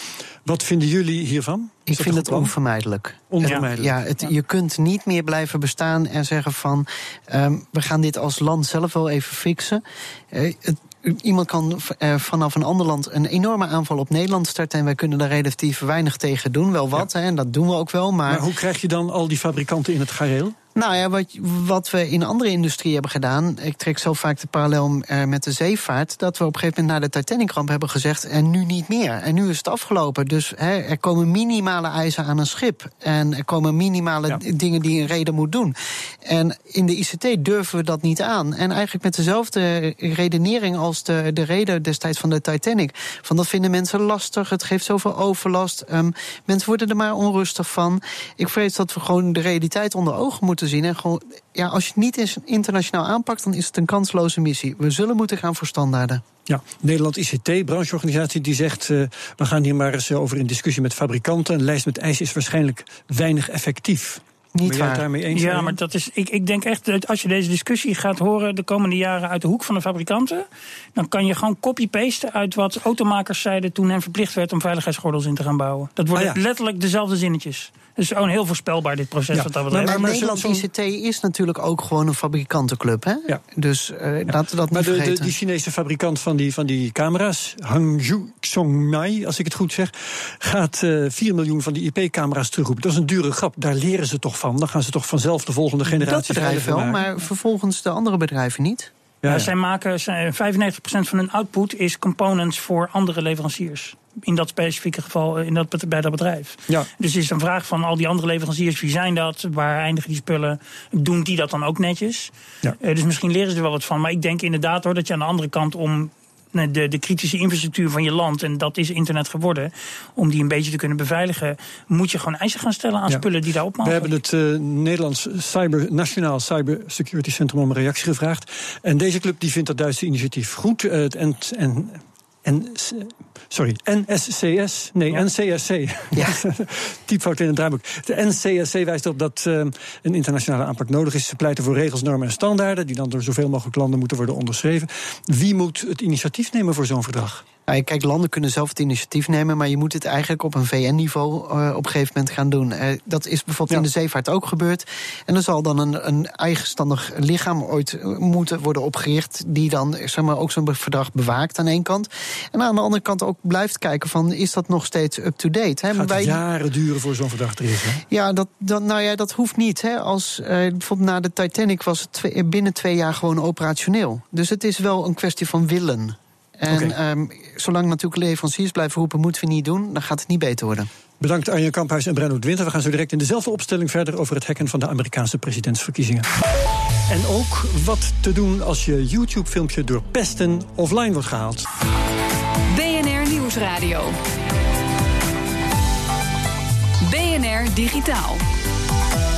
Wat vinden jullie hiervan? Is ik vind het plan? onvermijdelijk. onvermijdelijk. Ja, het, je kunt niet meer blijven bestaan en zeggen van... ehm, we gaan dit als land zelf wel even fixen. Eh, het, iemand kan eh, vanaf een ander land een enorme aanval op Nederland starten... en wij kunnen daar relatief weinig tegen doen. Wel wat, hè, en dat doen we ook wel, Maar hoe krijg je dan al die fabrikanten in het gareel? Nou ja, wat, wat we in andere industrie hebben gedaan. Ik trek zo vaak de parallel eh, met de zeevaart. Dat we op een gegeven moment na de Titanic-ramp hebben gezegd. En nu niet meer. En nu is het afgelopen. Dus hè, er komen minimale eisen aan een schip. En er komen minimale Ja. dingen die een reder moet doen. En in de ICT durven we dat niet aan. En eigenlijk met dezelfde redenering als de, de reder destijds van de Titanic. Van dat vinden mensen lastig. Het geeft zoveel overlast. Ehm, mensen worden er maar onrustig van. Ik vrees dat we gewoon de realiteit onder ogen moeten zien. En gewoon, ja, als je het niet eens internationaal aanpakt, dan is het een kansloze missie. We zullen moeten gaan voor standaarden. Ja, Nederland ICT, brancheorganisatie, die zegt... eh, we gaan hier maar eens eh, over in discussie met fabrikanten. Een lijst met eisen is waarschijnlijk weinig effectief. Niet ben jij het waar. daarmee eens? Ja, maar dat is, ik, ik denk echt dat als je deze discussie gaat horen de komende jaren uit de hoek van de fabrikanten, dan kan je gewoon copy-pasten uit wat automakers zeiden toen hen verplicht werd om veiligheidsgordels in te gaan bouwen. Dat worden Ah, ja. letterlijk dezelfde zinnetjes. Dus gewoon heel voorspelbaar dit proces Ja, wat dat maar- betreft. Maar, maar Nederland zo'n- ICT is natuurlijk ook gewoon een fabrikantenclub. Hè? Ja. Dus eh laten we dat Maar niet de, de, vergeten. die Chinese fabrikant van die, van die camera's, Hangzhou Xongmai, als ik het goed zeg, gaat eh 4 miljoen van die IP-camera's terugroepen. Dat is een dure grap. Daar leren ze toch van. Dan gaan ze toch vanzelf de volgende dat generatie bedrijf wel, maken. maar vervolgens de andere bedrijven niet. Ja, Ja, ja. Zij maken zij- 95% van hun output is components voor andere leveranciers. In dat specifieke geval eh, in dat, bij dat bedrijf. Ja. Dus het is een vraag van al die andere leveranciers, wie zijn dat? Waar eindigen die spullen? Doen die dat dan ook netjes? Ja. Eh, dus misschien leren ze er wel wat van. Maar ik denk inderdaad hoor dat je aan de andere kant om de, de kritische infrastructuur van je land, en dat is internet geworden, om die een beetje te kunnen beveiligen, moet je gewoon eisen gaan stellen aan spullen die daarop mogen. We hebben het uh, Nederlands Cyber, Nationaal Cyber Security Centrum om een reactie gevraagd. En deze club die vindt dat Duitse initiatief goed. Uh, en, en en, sorry, NSCS, nee, ja. NCSC. Ja. Typfout in het draaiboek. De NCSC wijst op dat uh, een internationale aanpak nodig is. Ze pleiten voor regels, normen en standaarden... die dan door zoveel mogelijk landen moeten worden onderschreven. Wie moet het initiatief nemen voor zo'n verdrag? Nou, kijk, landen kunnen zelf het initiatief nemen, maar je moet het eigenlijk op een VN-niveau uh, op een gegeven moment gaan doen. Uh, dat is bijvoorbeeld ja. in de zeevaart ook gebeurd. En er zal dan een, een eigenstandig lichaam ooit moeten worden opgericht, die dan zeg maar, ook zo'n verdrag bewaakt aan één kant. En aan de andere kant ook blijft kijken van, is dat nog steeds up-to-date? Het gaat Wij... jaren duren voor zo'n verdrag er is, hè? Ja, dat, nou ja, dat hoeft niet. Hè. Als, uh, bijvoorbeeld na de Titanic was het twee, binnen twee jaar gewoon operationeel. Dus het is wel een kwestie van willen. En okay. um, zolang natuurlijk leveranciers blijven roepen, moeten we niet doen, dan gaat het niet beter worden. Bedankt Arjen Kamphuis en Brenno Winter. We gaan zo direct in dezelfde opstelling verder over het hacken van de Amerikaanse presidentsverkiezingen. En ook wat te doen als je YouTube-filmpje door pesten offline wordt gehaald. BNR Nieuwsradio. BNR Digitaal.